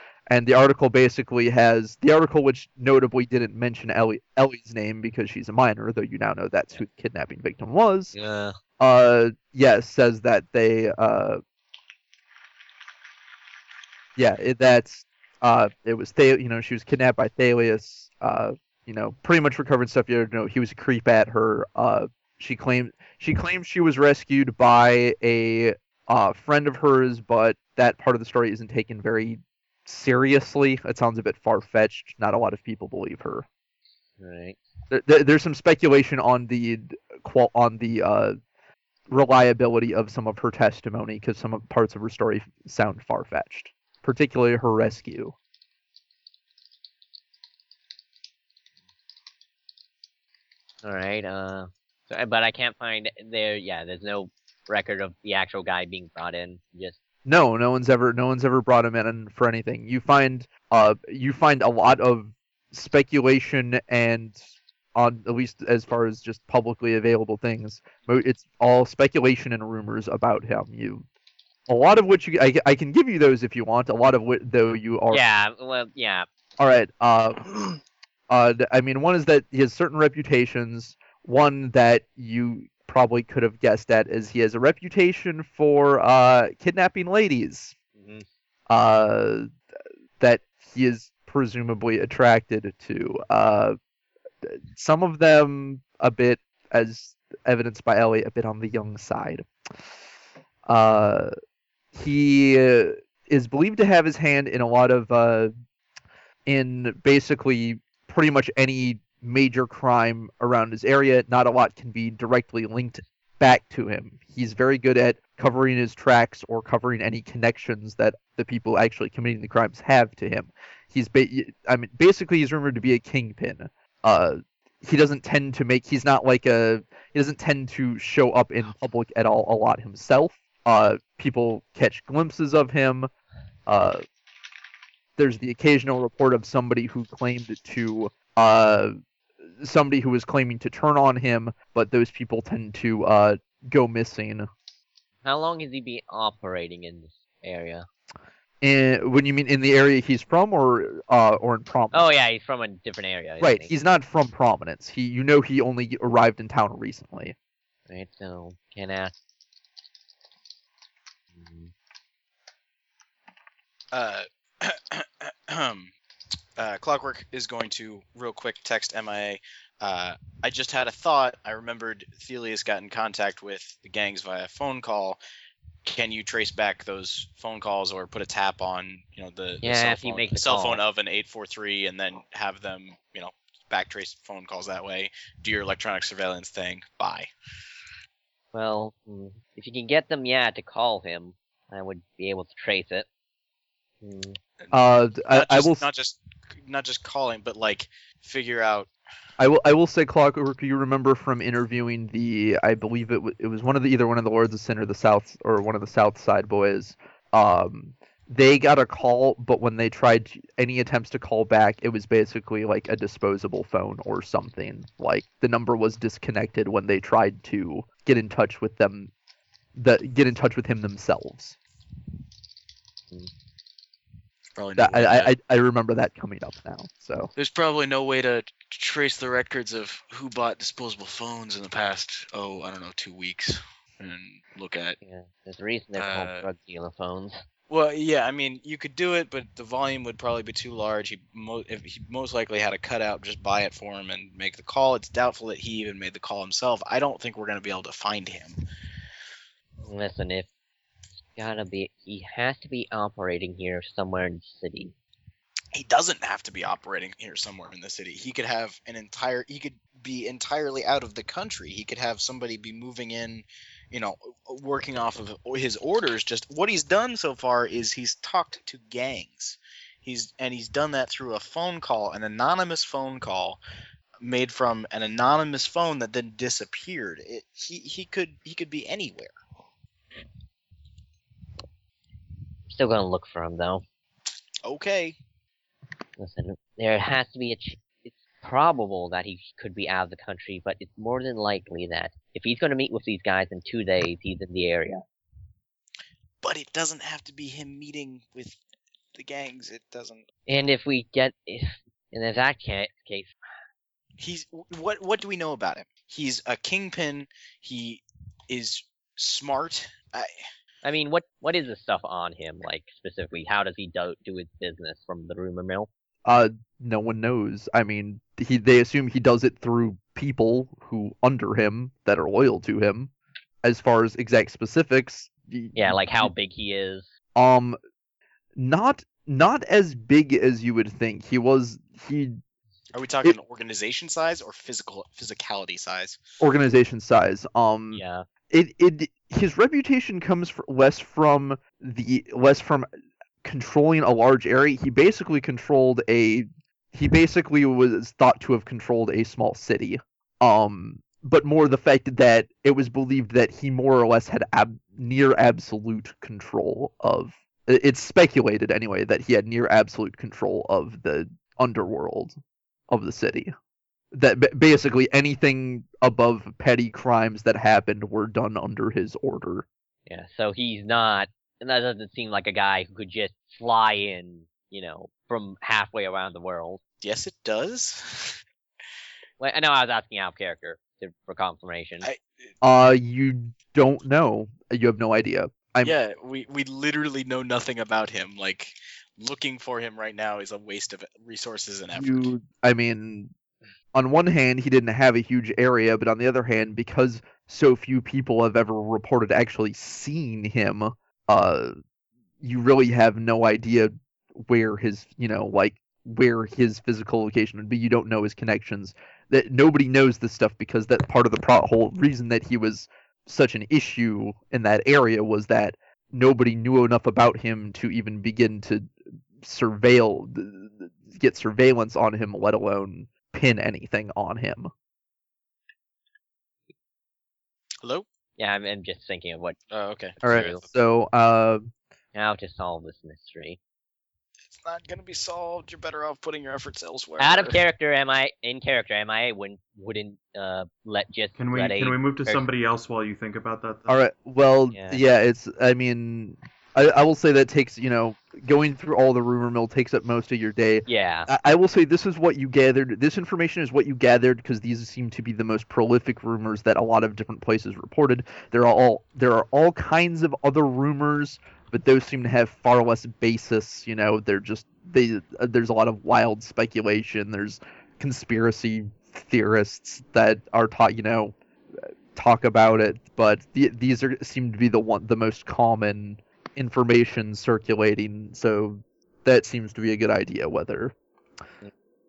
and the article basically has the article which notably didn't mention Ellie, Ellie's name because she's a minor, though you now know that's who the kidnapping victim was uh, uh yeah says that they uh yeah it, that's uh it was Thal- you know she was kidnapped by Thalius uh you know pretty much recovered stuff you know he was a creep at her uh she claimed she claimed she was rescued by a uh friend of hers but that part of the story isn't taken very seriously it sounds a bit far fetched not a lot of people believe her right. there, there- there's some speculation on the qual- on the uh, reliability of some of her testimony because some of parts of her story sound far fetched, particularly her rescue. All right. Uh, so, but I can't find there. Yeah, there's no record of the actual guy being brought in. Just No, no one's ever no one's ever brought him in for anything. You find uh you find a lot of speculation and on at least as far as just publicly available things, mo- it's all speculation and rumors about him. You a lot of which you, I, I can give you those if you want. A lot of which though you are yeah. Well, yeah. All right. Uh, uh, th- I mean, one is that he has certain reputations. One that you probably could have guessed at is he has a reputation for uh, kidnapping ladies. hmm Uh, th- that he is presumably attracted to. Uh, th- some of them a bit, as evidenced by Ellie, a bit on the young side. Uh, he uh, is believed to have his hand in a lot of uh, in basically pretty much any major crime around his area. Not a lot can be directly linked back to him. He's very good at covering his tracks or covering any connections that the people actually committing the crimes have to him. He's ba- I mean basically he's rumored to be a kingpin. Uh he doesn't tend to make he's not like a he doesn't tend to show up in public at all a lot himself. Uh people catch glimpses of him. Uh there's the occasional report of somebody who claimed to uh somebody who was claiming to turn on him, but those people tend to uh go missing How long has he been operating in this area? And when you mean in the area he's from, or uh, or in prominence? Oh yeah, he's from a different area. isn't right. he? He's not from prominence. He, you know, he only arrived in town recently. Right, so can ask. Mm, Uh, uh, Clockwork is going to real quick text MIA. Uh, I just had a thought. I remembered Thelius got in contact with the gangs via phone call. Can you trace back those phone calls or put a tap on you know the, the Yeah, cell, if you phone, make the cell call. phone of an eight four three and then have them you know backtrace phone calls that way? Do your electronic surveillance thing. Bye. Well, mm, if you can get them, yeah, to call him, I would be able to trace it. Mm, Uh, d- I, not I just, will, not just not just calling, but like figure out. I will, I will say, Clockwork. You remember from interviewing the, I believe it, w- it was one of the either one of the Lords of Sin or the South or one of the South Side boys. Um, they got a call, but when they tried to- any attempts to call back, it was basically like a disposable phone or something. Like the number was disconnected when they tried to get in touch with them, that get in touch with him themselves. Probably That, I, I, I- I remember that coming up now. So There's probably no way to trace the records of who bought disposable phones in the past, oh, I don't know, two weeks and look at. yeah, there's a reason they're Uh, called drug dealer phones. Well, yeah, I mean, you could do it, but the volume would probably be too large. He, mo- if he most likely had a cutout, just buy it for him and make the call. It's doubtful that he even made the call himself. I don't think we're going to be able to find him. Listen, if it's gotta be, he has to be operating here somewhere in the city. He doesn't have to be operating here somewhere in the city. He could have an entire, he could be entirely out of the country. He could have somebody be moving in, you know, working off of his orders. Just what he's done so far is he's talked to gangs. He's and he's done that through a phone call, an anonymous phone call made from an anonymous phone that then disappeared. It, he he could he could be anywhere. I'm still gonna look for him though. Okay. Listen, there has to be a. Ch- it's probable that he could be out of the country, but it's more than likely that if he's going to meet with these guys in two days, he's in the area. But it doesn't have to be him meeting with the gangs. It doesn't And if we get, if and in that ca- case, He's what? What do we know about him? He's a kingpin. He is smart. I, I mean, what what is the stuff on him like specifically? How does he do do his business from the rumor mill? Uh, no one knows. I mean, he they assume he does it through people who under him that are loyal to him. As far as exact specifics, y- Yeah, like how big he is. um, not not as big as you would think. He was he are we talking organization size or physical physicality size? organization size. Um, Yeah, it it his reputation comes fr less from the less from controlling a large area. He basically controlled a he basically was thought to have controlled a small city. Um but more the fact that it was believed that he more or less had ab- near absolute control of i- it's speculated anyway that he had near absolute control of the underworld of the city that b- basically anything above petty crimes that happened were done under his order. yeah. So he's not, and that doesn't seem like a guy who could just fly in, you know, from halfway around the world. Yes, it does. Wait, I know I was asking out of character to, for confirmation. I- Uh, you don't know. You have no idea. I'm- Yeah, we we literally know nothing about him. Like looking for him right now is a waste of resources and effort. You, I mean, on one hand, he didn't have a huge area, but on the other hand, because so few people have ever reported actually seeing him, uh, you really have no idea where his, you know, like where his physical location would be. You don't know his connections. That nobody knows this stuff because that part of the pro- whole reason that he was such an issue in that area was that nobody knew enough about him to even begin to surveil th- th- get surveillance on him let alone pin anything on him Hello. yeah, I'm, I'm just thinking of what Oh, okay. all right True. so uh how to solve this mystery. It's not going to be solved. You're better off putting your efforts elsewhere. Out of character, am I? In character, MIA wouldn't wouldn't uh let just Can we let a can we move to person- somebody else while you think about that? though? All right. Well, Yeah. yeah. it's. I mean, I, I will say that takes. You know, going through all the rumor mill takes up most of your day. yeah. I, I will say this is what you gathered. This information is what you gathered because these seem to be the most prolific rumors that a lot of different places reported. There are all there are all kinds of other rumors, but those seem to have far less basis. You know, they're just they. uh, There's a lot of wild speculation. There's conspiracy theorists that are taught. You know, talk about it, but the, these are seem to be the one the most common information circulating. So that seems to be a good idea. Whether